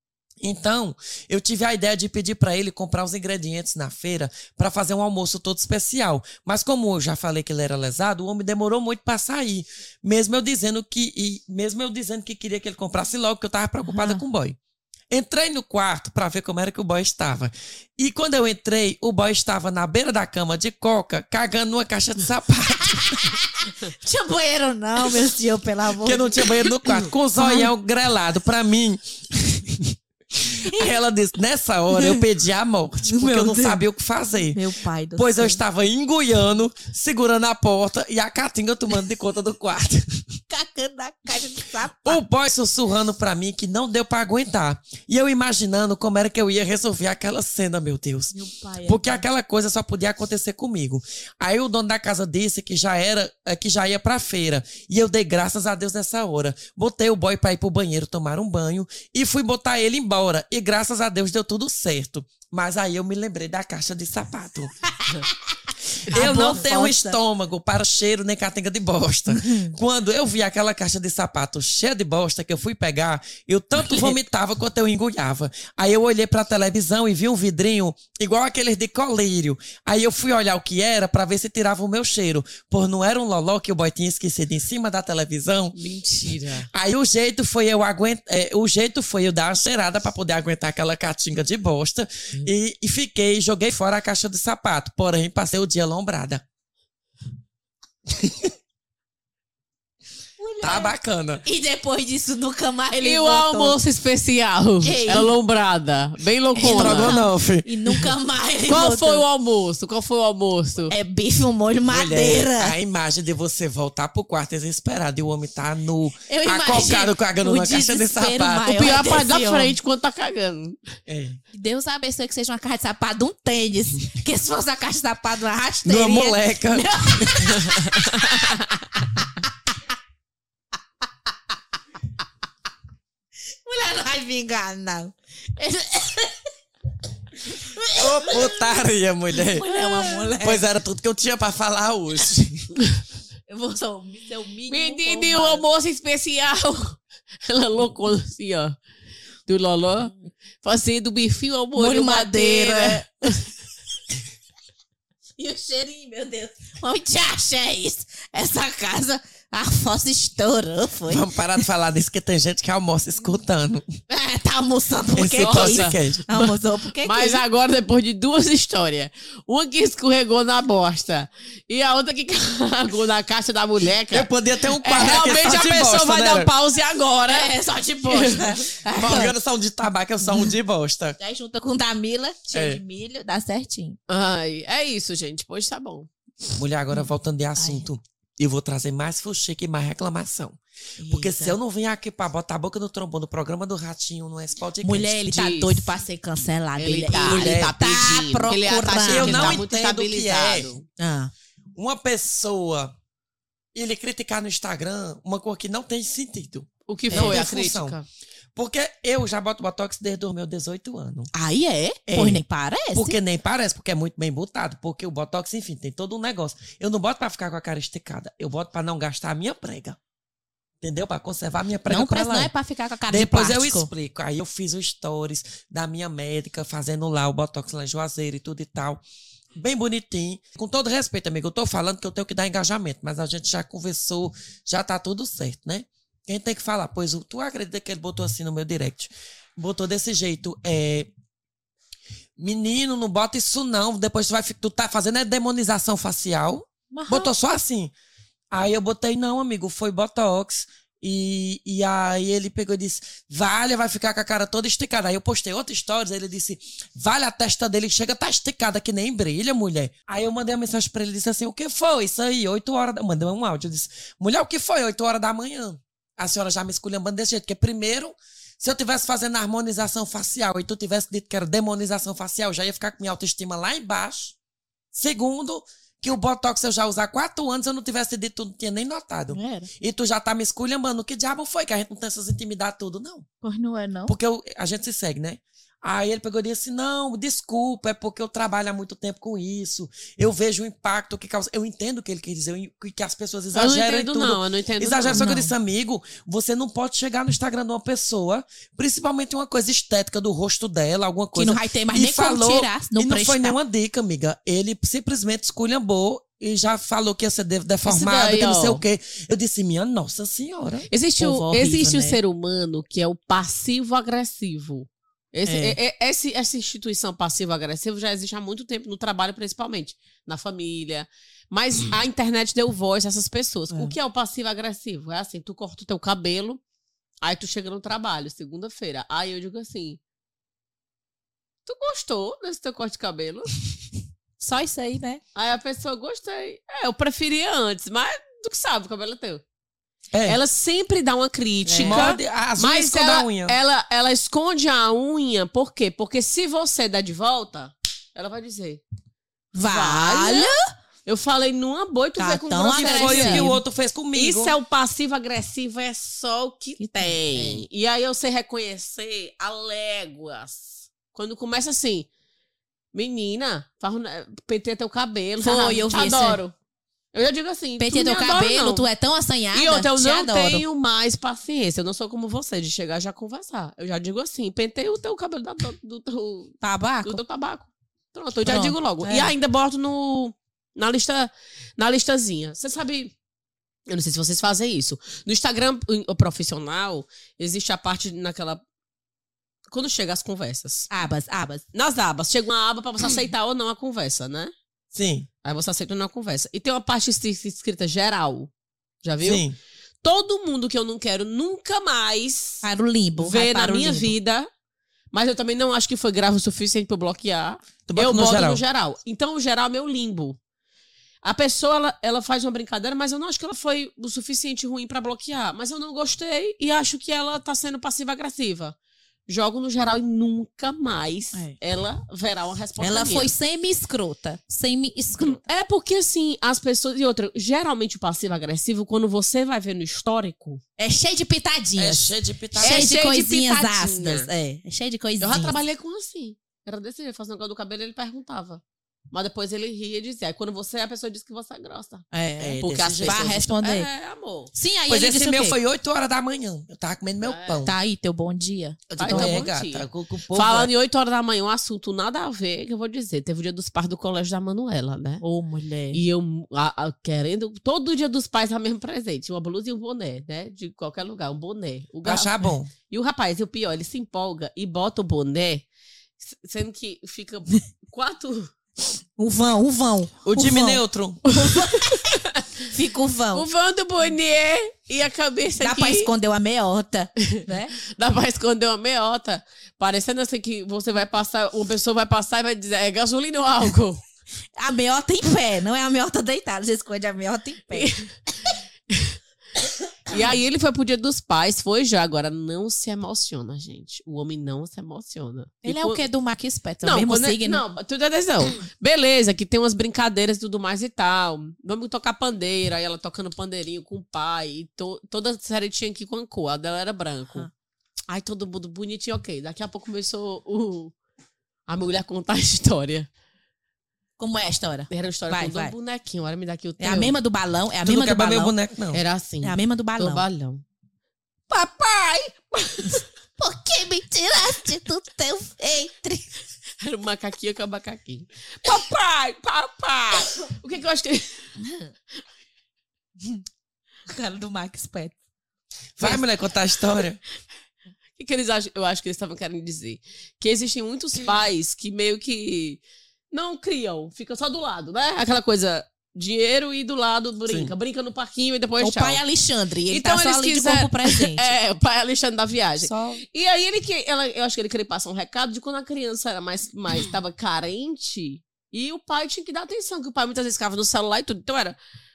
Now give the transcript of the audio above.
Então, eu tive a ideia de pedir para ele comprar os ingredientes na feira para fazer um almoço todo especial. Mas como eu já falei que ele era lesado, o homem demorou muito para sair, mesmo eu dizendo que e mesmo eu dizendo que queria que ele comprasse logo, que eu tava preocupada Aham. com o boy. Entrei no quarto pra ver como era que o boy estava. E quando eu entrei, o boy estava na beira da cama de coca, cagando numa caixa de sapato. Tinha banheiro não, meu senhor, pelo amor Porque não tinha banheiro no quarto, com o zoião grelado pra mim. Aí ela disse: nessa hora eu pedi a morte, porque Meu eu não Deus. sabia o que fazer. Meu pai do Pois eu estava enguiando, segurando a porta e a Caatinga tomando de conta do quarto. Cagando na caixa de sapato. O boy sussurrando pra mim que não deu pra aguentar. E eu imaginando como era que eu ia resolver aquela cena, meu Deus. Meu pai. é Porque aquela coisa só podia acontecer comigo. Aí o dono da casa disse que já era, eh, que já ia pra feira. E eu dei graças a Deus nessa hora. Botei o boy pra ir pro banheiro tomar um banho e fui botar ele embora. E graças a Deus deu tudo certo. Mas aí eu me lembrei da caixa de sapato. Eu não tenho um estômago para cheiro nem catenga de bosta. Quando eu vi aquela caixa de sapato cheia de bosta que eu fui pegar, eu tanto vomitava quanto eu engolhava. Aí eu olhei pra televisão e vi um vidrinho igual aqueles de colírio. Aí eu fui olhar o que era pra ver se tirava o meu cheiro. Por não era um loló que o boy tinha esquecido em cima da televisão. Mentira. Aí o jeito foi eu aguentar, o jeito foi eu dar uma cheirada pra poder aguentar aquela catinga de bosta e, e fiquei, joguei fora a caixa de sapato. Porém, passei o dia lombrada. Tá bacana. E depois disso, nunca mais ele E o voltou. almoço especial? Ei. Era lombrada. Bem loucona. Estrogonofe. E nunca mais ele Qual voltou. foi o almoço? Qual foi o almoço? É bife, um molho madeira. Mulher, a imagem de você voltar pro quarto desesperado e o homem tá nu, Eu imagino acocado, cagando numa caixa de sapato. O pior é parte da frente quando tá cagando. É. Deus abençoe que seja uma caixa de sapato de um tênis. Porque se fosse a caixa de sapato uma rasteira. Numa moleca. Mulher não vai vingar, não. Ô, putaria, mulher. Mulher é uma mulher. Pois era tudo que eu tinha pra falar hoje. Eu vou ser o mínimo. Menino, comando. almoço especial. Ela loucona assim, ó. Do Loló. Fazendo bifinho ao molho, Molho madeira. madeira. E o cheirinho, meu Deus. Onde acha é isso? Essa casa, a fossa estourou, foi. Vamos parar de falar disso, que tem gente que almoça escutando É, tá almoçando porque esse podcast. Almoçou porque Mas quis. agora, depois de duas histórias. Uma que escorregou na bosta. E a outra que cagou na caixa da mulher. Eu podia ter um É, quadro aqui realmente só a de pessoa bosta, vai né? dar pause agora. É, só de bosta. Morgana são de tabaco, eu sou um de bosta. Aí junta com Damila, cheio É. de milho, dá certinho. Ai, é isso, gente. Pois tá bom. Mulher, agora voltando de assunto, eu vou trazer mais fuxique e mais reclamação. Porque se eu não vim aqui pra botar a boca no trombone no programa do Ratinho, no podcast. Mulher, ele tá Diz. doido pra ser cancelado. Ele, Ele, tá, ele ele tá tá pedindo. ele tá procurando. achando Eu não tá muito entendo o que é. Ah, uma pessoa ele criticar no Instagram uma coisa que não tem sentido. O que Não foi a função. crítica? Porque eu já boto Botox desde os meus 18 anos. Aí é? É. Pois nem parece. Porque nem parece, porque é muito bem botado. Porque o Botox, enfim, tem todo um negócio. Eu não boto pra ficar com a cara esticada. Eu boto pra não gastar a minha prega. Entendeu? Pra conservar a minha prega não, não é pra ficar com a cara Depois de eu explico. Aí eu fiz o stories da minha médica fazendo lá o Botox lá em Juazeiro e tudo e tal. Bem bonitinho. Com todo respeito, amigo, eu tô falando que eu tenho que dar engajamento, mas a gente já conversou, já tá tudo certo, né? Quem tem que falar? Pois tu acredita que ele botou assim no meu direct? Botou desse jeito, é... Menino, não bota isso não. Depois tu vai tu tá fazendo é demonização facial. Aham. Botou só assim. Aí eu botei, não, amigo, foi Botox. E, e aí ele pegou e disse, vale, vai ficar com a cara toda esticada. Aí eu postei outra história, ele disse, vale, a testa dele chega, tá esticada que nem brilha, mulher. Aí eu mandei uma mensagem pra ele disse assim, o que foi isso aí? Oito horas da... Mandei um áudio, eu disse, mulher, o que foi? Oito horas da manhã. A senhora já me esculhambando desse jeito, porque primeiro... Se eu tivesse fazendo harmonização facial e tu tivesse dito que era demonização facial, já ia ficar com minha autoestima lá embaixo. Segundo, que o Botox eu já uso há quatro anos, eu não tivesse dito, tu não tinha nem notado. Era. E tu já tá me esculhambando. Que diabo foi? Que a gente não tem essas intimidades tudo, não. Pois não é, não. Porque eu- a gente se segue, né? Aí ele pegou e disse: Não, desculpa, é porque eu trabalho há muito tempo com isso. Eu vejo o impacto que causa. Eu entendo o que ele quer dizer, eu- que as pessoas Eu não exageram entendo, não. Eu não entendo, Exagero, não. só que eu disse, amigo, você não pode chegar no Instagram de uma pessoa, principalmente uma coisa estética do rosto dela, alguma Que coisa. não vai ter mais nem falou, como tirar. Não e não foi nenhuma dica, amiga. Ele simplesmente esculhambou e já falou que ia ser de- deformado, daí, que não sei ó. o quê. Eu disse, minha nossa senhora. Existe, o, horrível, existe né? ser humano que é o passivo-agressivo. Esse- É. é- é- esse- essa instituição passivo-agressiva já existe há muito tempo no trabalho, principalmente. Na família. Mas a internet deu voz a essas pessoas. É. O que é o passivo-agressivo? É assim, tu corta o teu cabelo, aí tu chega no trabalho, segunda-feira. Aí eu digo assim, tu gostou desse teu corte de cabelo? Só isso aí, né? Aí a pessoa, gostei. É, eu preferia antes, mas tu que sabe, o cabelo é teu. É. Ela sempre dá uma crítica. Morde as Mas a ela, unha. ela, ela esconde a unha, por quê? Porque se você der de volta, ela vai dizer. Valha. Eu falei numa boa e tu Tá vê com tão Que foi o que agressivo. o outro fez comigo. Isso é o passivo-agressivo, é só o que, Que tem. tem. E aí eu sei reconhecer a léguas. Quando começa assim, menina, faz um- pentei teu cabelo. Foi, haha, eu vi adoro. Eu já digo assim, Pentei tu teu adora, cabelo, não. tu é tão assanhada. E outra, eu te não adoro. tenho mais paciência. Eu não sou como você, de chegar já conversar. Eu já digo assim, pentei o teu cabelo da- do, do teu, Tabaco? do teu tabaco. Pronto, eu já Pronto, digo logo. é. E ainda boto no, na, lista, na listazinha. Você sabe... Eu não sei se vocês fazem isso. No Instagram o profissional, existe a parte naquela... Quando chega as conversas. Abas, abas. Nas abas, chega uma aba pra você aceitar ou não a conversa, né? Sim, Aí você aceita ou não a conversa. E tem uma parte es- escrita geral. Já viu? sim. todo mundo que eu não quero nunca mais Para o limbo. ver na para o minha limbo. vida, mas eu também não acho que foi grave o suficiente pra eu bloquear. Eu no boto geral. no geral. Então, o geral é meu limbo. A pessoa, ela, ela faz uma brincadeira, mas eu não acho que ela foi o suficiente ruim pra bloquear. Mas eu não gostei e acho que ela tá sendo passiva-agressiva. Jogo no geral e nunca mais É. ela verá uma resposta Ela minha. foi semi-escrota. Semi-escrota. É porque, assim, as pessoas... E outra, geralmente o passivo-agressivo, quando você vai ver no histórico, É cheio de É pitadinhas. cheio de É pitada. cheio de cheio de coisinhas pitadinha. ácidas. É, é cheio de coisinhas. Eu já trabalhei com assim. Era desse jeito, fazendo negócio do cabelo, ele perguntava. Mas depois ele ria e dizia. Aí quando você é, a pessoa diz que você é grossa. É, É, Porque as jeito. Pessoas... responder. É, amor. Sim, aí Pois ele esse meu foi 8 horas da manhã. Eu tava comendo meu É. pão. Tá aí, teu bom dia. Eu Vai, digo, então, é, bom gata. dia. com- com o povo Falando em 8 horas da manhã, um assunto nada a ver, que eu vou dizer. Teve o dia dos pais do colégio da Manuela, né? Ô, mulher. E eu a- a- querendo, todo dia dos pais, a mesmo presente. Uma blusa e um boné, né? De qualquer lugar, um boné. O Eu ga- achar bom. E o rapaz, e o pior, ele se empolga e bota o boné, sendo que fica quatro. O vão, o vão. O time vão. neutro. Fica o vão. O vão do boné e a cabeça Dá aqui. pra esconder uma meota, né? Dá pra esconder uma meiota. Parecendo assim que você vai passar, uma pessoa vai passar e vai dizer, é gasolina ou álcool? A meota em pé, não é a meota deitada. Você esconde a meota em pé. E aí ele foi pro dia dos pais, foi já. Agora, não se emociona, gente. O homem não se emociona. Ele é o quando- quê do Mark Spector? Não, mesmo é- signo? não, tu dá atenção. Beleza, que tem umas brincadeiras e tudo mais e tal. Vamos tocar pandeira, aí ela tocando pandeirinho com o pai. E to- toda série tinha aqui com a cor, a dela era branco. Aí todo mundo bonitinho, ok. Daqui a pouco começou o... a mulher contar a história. Como é a história? Era uma história Vai, com vai. um bonequinho. Olha, me dá aqui o É teu. a mesma do balão? É a Tu não mesma do meu balão? boneco, não. Era assim. É a mesma do do balão. balão. Papai! Por que me tiraste do teu ventre? Era um macaquinho com a macaquinho. Papai, papai! O que que eu acho que... O cara do Mark Spector. Vai, mulher, contar a história. O que, que eles acham? Eu acho que eles estavam querendo dizer. Que existem muitos pais que meio que não criam, ficam só do lado, né? Aquela coisa, dinheiro e do lado brinca. Sim. Brinca no parquinho e depois O tchau. pai Alexandre. Ele Então tá só eles ali quiseram- de presente. É, o pai Alexandre da viagem. Só... E aí ele que. Ela, eu acho que ele queria passar um recado de quando a criança era mais, mais tava carente e o pai tinha que dar atenção, que o pai muitas vezes ficava no celular e tudo. Então era